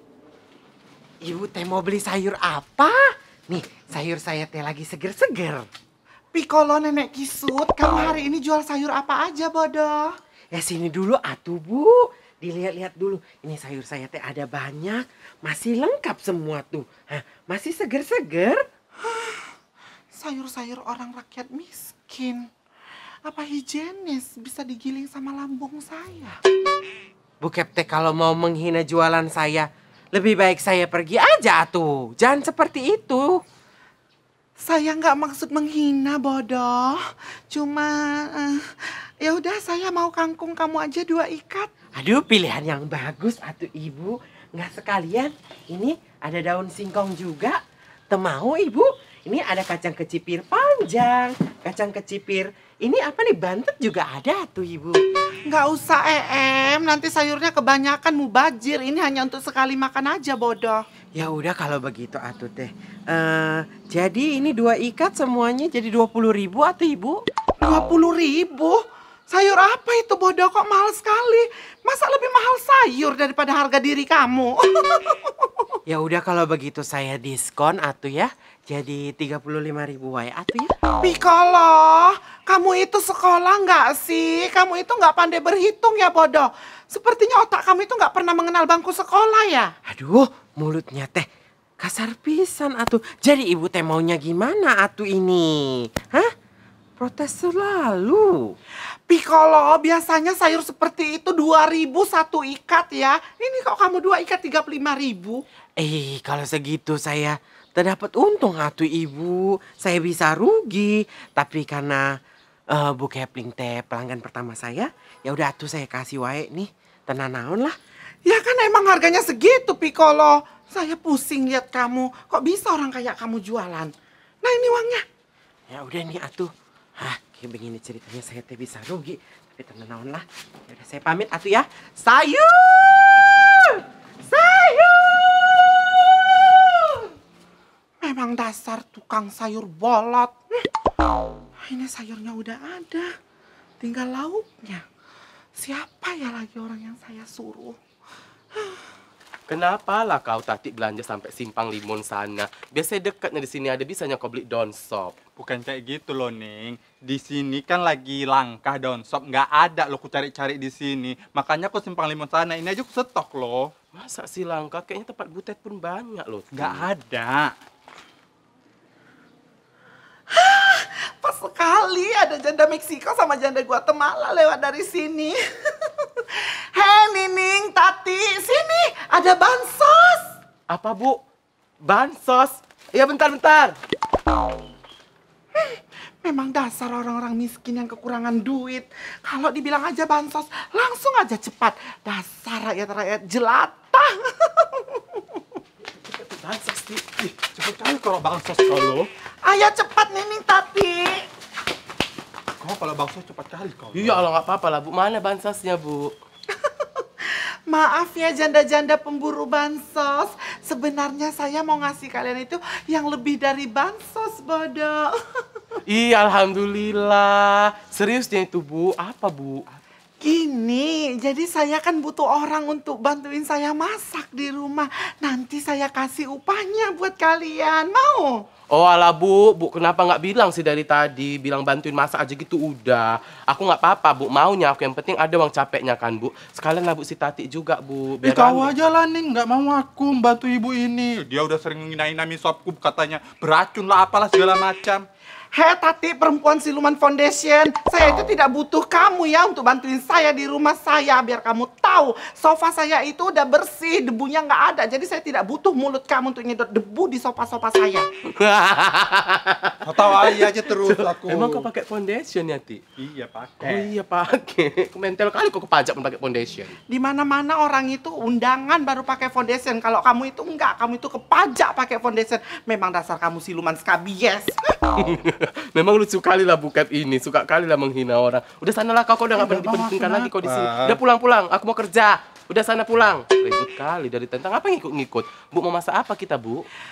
Ibu teh mau beli sayur apa? Nih, sayur saya teh lagi seger-seger. Piccolo nenek kisut, kamu hari ini jual sayur apa aja bodoh? Ya sini dulu atuh, Bu. dilihat-lihat dulu. Ini sayur saya teh ada banyak, masih lengkap semua tuh. Hah, masih seger-seger. Sayur-sayur orang rakyat miskin. Apa higienis bisa digiling sama lambung saya? Bu Kepte kalau mau menghina jualan saya, lebih baik saya pergi aja tuh. Jangan seperti itu. Saya nggak maksud menghina bodoh. Cuma eh, ya udah saya mau kangkung kamu aja dua ikat. Aduh, pilihan yang bagus atuh ibu. Nggak sekalian, ini ada daun singkong juga. Temau ibu, ini ada kacang kecipir panjang, kacang kecipir. Ini apa nih, bantet juga ada tuh ibu. Nggak usah em, nanti sayurnya kebanyakan mubajir. Ini hanya untuk sekali makan aja bodoh. Ya udah kalau begitu atuh teh. Eh, jadi ini dua ikat semuanya jadi 20 ribu atau ibu? Dua puluh ribu? Sayur apa itu bodoh kok mahal sekali? Masa lebih mahal sayur daripada harga diri kamu? Ya udah kalau begitu saya diskon atuh ya. Jadi 35 ribu wae atuh ya. Piccolo, kamu itu sekolah nggak sih? Kamu itu nggak pandai berhitung ya bodoh. Sepertinya otak kamu itu nggak pernah mengenal bangku sekolah ya. Aduh, mulutnya teh kasar pisan atuh. Jadi ibu teh maunya gimana atuh ini? Hah? Protes selalu. Piccolo, biasanya sayur seperti itu 2000 satu ikat ya. Ini kok kamu dua ikat 35 ribu. Eh, kalau segitu saya terdapat untung atuh ibu. Saya bisa rugi. Tapi karena eh, Bu Kepling teh pelanggan pertama saya, ya udah atuh saya kasih wae nih. Tenan naon lah. Ya kan emang harganya segitu Piccolo. Saya pusing lihat kamu. Kok bisa orang kayak kamu jualan? Nah ini uangnya. Ya udah nih atuh. Hah, kayak begini ceritanya saya teh bisa rugi. Tapi tenan naon lah. Ya udah saya pamit atuh ya. Sayur! Sayur! Memang dasar tukang sayur bolot. Hmm. Ini sayurnya udah ada. Tinggal lauknya. Siapa ya lagi orang yang saya suruh? Kenapa lah kau tati belanja sampai simpang limun sana? Biasanya dekatnya di sini ada bisanya kau beli donsop. Bukan kayak gitu loh, Ning. Di sini kan lagi langka daun sop, nggak ada lo ku cari-cari di sini. Makanya aku simpang limun sana. Ini aja aku stok loh. Masa sih langka? Kayaknya tempat butet pun banyak loh. Nggak ada. Pas sekali ada janda Meksiko sama janda Guatemala lewat dari sini. Hei Nining, Tati, sini ada bansos. Apa bu? Bansos? Iya bentar-bentar. Memang dasar orang-orang miskin yang kekurangan duit. Kalau dibilang aja bansos, langsung aja cepat. Dasar rakyat-rakyat jelata. Sih. Ih, cepet kali kalau bangsos kalau. Ayo cepat Nining, Tati. Kau kalau bangsos cepat kali kau. Iya Allah nggak apa-apa lah bu. Mana bansosnya bu? Maaf ya janda-janda pemburu bansos. Sebenarnya saya mau ngasih kalian itu yang lebih dari bansos, bodoh. Iya alhamdulillah. Seriusnya itu bu? Apa bu? Gini, jadi saya kan butuh orang untuk bantuin saya masak di rumah. Nanti saya kasih upahnya buat kalian. Mau? Oh alah bu, bu kenapa nggak bilang sih dari tadi? Bilang bantuin masak aja gitu udah. Aku nggak apa-apa bu, maunya aku yang penting ada uang capeknya kan bu. Sekalian lah bu si Tati juga bu. Eh, kau aja lah, Ning. Nggak mau aku membantu ibu ini. Dia udah sering nginain nami sopku katanya beracun lah apalah segala macam. Hei Tati, perempuan siluman foundation. Saya itu tidak butuh kamu ya untuk bantuin saya di rumah saya. Biar kamu tahu, sofa saya itu udah bersih, debunya nggak ada. Jadi saya tidak butuh mulut kamu untuk nyedot debu di sofa-sofa saya. Kau tahu aja terus aku. Emang kau pakai foundation ya Ti? Iya, Oh pakai. iya pakai. Mental kali kok kepajak pun pakai foundation. Di mana-mana orang itu undangan baru pakai foundation. Kalau kamu itu enggak, kamu itu kepajak pakai foundation. Memang dasar kamu siluman skabies. Memang lucu kali lah buket ini, suka kali lah menghina orang. Udah sana lah kau, kau udah nggak penting-pentingkan lagi kau di sini. Udah pulang-pulang, aku mau kerja. Udah sana pulang. Ribut kali dari tentang apa ngikut-ngikut. Bu mau masak apa kita bu?